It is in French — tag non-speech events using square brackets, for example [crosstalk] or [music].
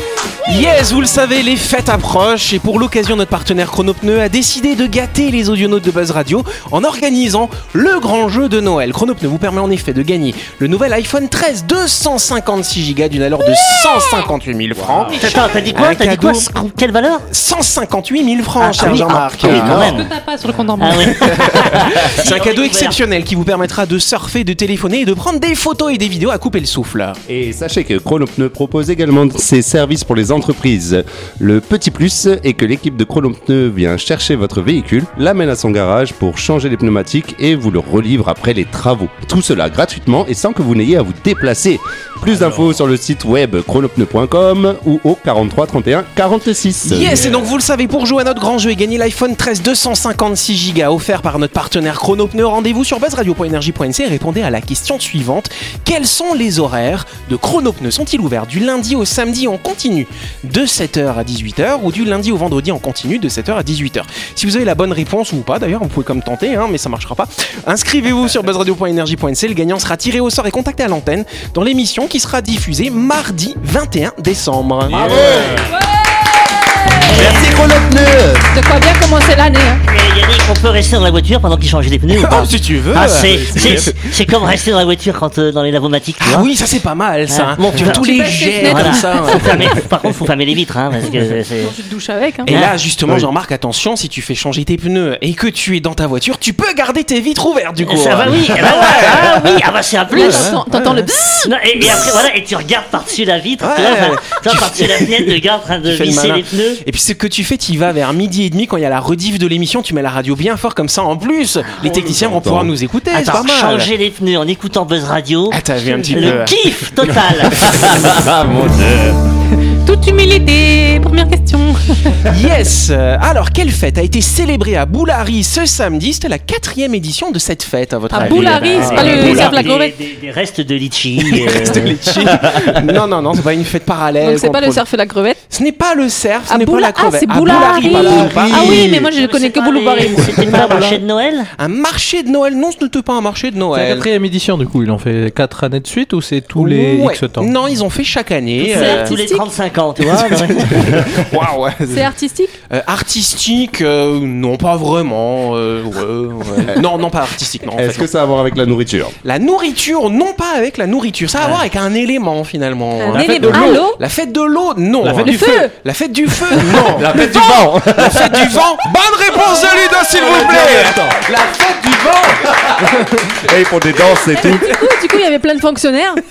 Yes, vous le savez, les fêtes approchent et pour l'occasion, notre partenaire Chronopneu a décidé de gâter les audionautes de Buzz Radio en organisant le grand jeu de Noël. Chronopneu vous permet en effet de gagner le nouvel iPhone 13 256 Go d'une valeur de 158 000 francs. Attends, t'as dit Un quoi T'as dit quoi cadeau. Quelle valeur 158 000 francs, cher oui, Jean-Marc. ah oui, quand même. T'as pas sur le compte en Ah banque. oui. C'est un cadeau exceptionnel qui vous permettra de surfer, de téléphoner et de prendre des photos et des vidéos à couper le souffle. Et sachez que Chronopneu propose également ses services pour les entreprises. Le petit plus est que l'équipe de Chronopneu vient chercher votre véhicule, l'amène à son garage pour changer les pneumatiques et vous le relivre après les travaux. Tout cela gratuitement et sans que vous n'ayez à vous déplacer. Plus d'infos sur le site web chronopneu.com ou au 43 31 46. [laughs] Yes, et donc vous le savez, pour jouer à notre grand jeu et gagner l'iPhone 13 256 Go offert par notre partenaire Chronopneu, rendez-vous sur buzzradio.energie.nc et répondez à la question suivante. Quels sont les horaires de Chronopneu Sont-ils ouverts du lundi au samedi en continu de 7h à 18h ou du lundi au vendredi en continu de 7h à 18h Si vous avez la bonne réponse ou pas, d'ailleurs, vous pouvez comme tenter, hein, mais ça marchera pas. Inscrivez-vous sur buzzradio.energie.nc, le gagnant sera tiré au sort et contacté à l'antenne dans l'émission qui sera diffusée mardi 21 décembre. Merci Chronopneu De quoi bien commencer l'année. hein. Mais Yannick, on peut rester dans la voiture pendant qu'il change les pneus ou pas si tu veux Ah, c'est- c'est c'est comme rester dans la voiture quand euh, dans les lavomatiques, tu Ah vois. oui, ça c'est pas mal ça. Ah, hein. bon, Tu vois, tous les jets Voilà. comme ça. ouais. Faut fermer- par contre, faut fermer les vitres, hein, parce que euh, c'est. Tu te douches avec. Hein. Et là, justement, Jean-Marc, attention, si tu fais changer tes pneus et que tu es dans ta voiture, tu peux garder tes vitres ouvertes du coup. Ça va, oui, eh ben ouais, ah oui, ah bah c'est un plus. T'entends- T'entends le bzzz Non, et, et après, voilà, et tu regardes par-dessus la vitre, Ouais. tu vois, enfin, tu vois, par-dessus la fenêtre, le gars en train de Tu fais le visser malin. Eh, les pneus. Et puis ce que tu fais, tu y vas vers midi et demi quand il y a la rediff de l'émission, tu mets la radio bien fort comme ça. En plus, les techniciens vont pouvoir nous écouter, c'est pas Attends, mal. changer les pneus en écoutant Buzz Radio. Ah, t'as vu un petit peu. Le kiff [laughs] total. Toute humilité. Première question. Yes Euh, Alors, quelle fête a été célébrée à Boulary ce samedi C'était la quatrième édition de cette fête, à votre À avis Boulary, c'est pas le Des- réserve la Ah, des- Gorée. Des, des restes [laughs] de litchi. euh, Reste litchi. non, non, non, c'est pas une fête parallèle. Donc c'est pas le contre- surf et la crevette. Ce n'est pas le cerf, ce Ah, n'est pas Boula- la crevette. ah, c'est Ah, Boulary. pardon, pardon. Ah oui, mais moi je mais ne connais c'est que pas Bouloubari. les- C'était pas un marché de Noël Un marché de Noël Non, ce n'était pas un marché de C'est la Noël. quatrième édition du coup, ils en fait 4 années de suite ou c'est tous les Ouais. X temps Non, ils ont fait chaque année. C'est euh, Tous les artistique. 35 ans, [laughs] tu vois. waouh, ouais. C'est artistique Euh, artistique, euh, non, pas vraiment. euh, ouais, [laughs] ouais. non, non, pas artistique, non. en Est-ce fait, que non. ça a à voir avec la nourriture La nourriture, non pas avec la nourriture. Ça a à voir avec un élément, finalement. Un La fête élément. de l'eau. Ah, l'eau La fête de l'eau, non. La fête Le du feu. La fête du feu, non. La fête du vent La fête du vent, bonne réponse de Ludo, s'il vous plaît. La fête du vent. Et ils font des danses et tout Du coup, Oh, du coup, il y avait plein de fonctionnaires.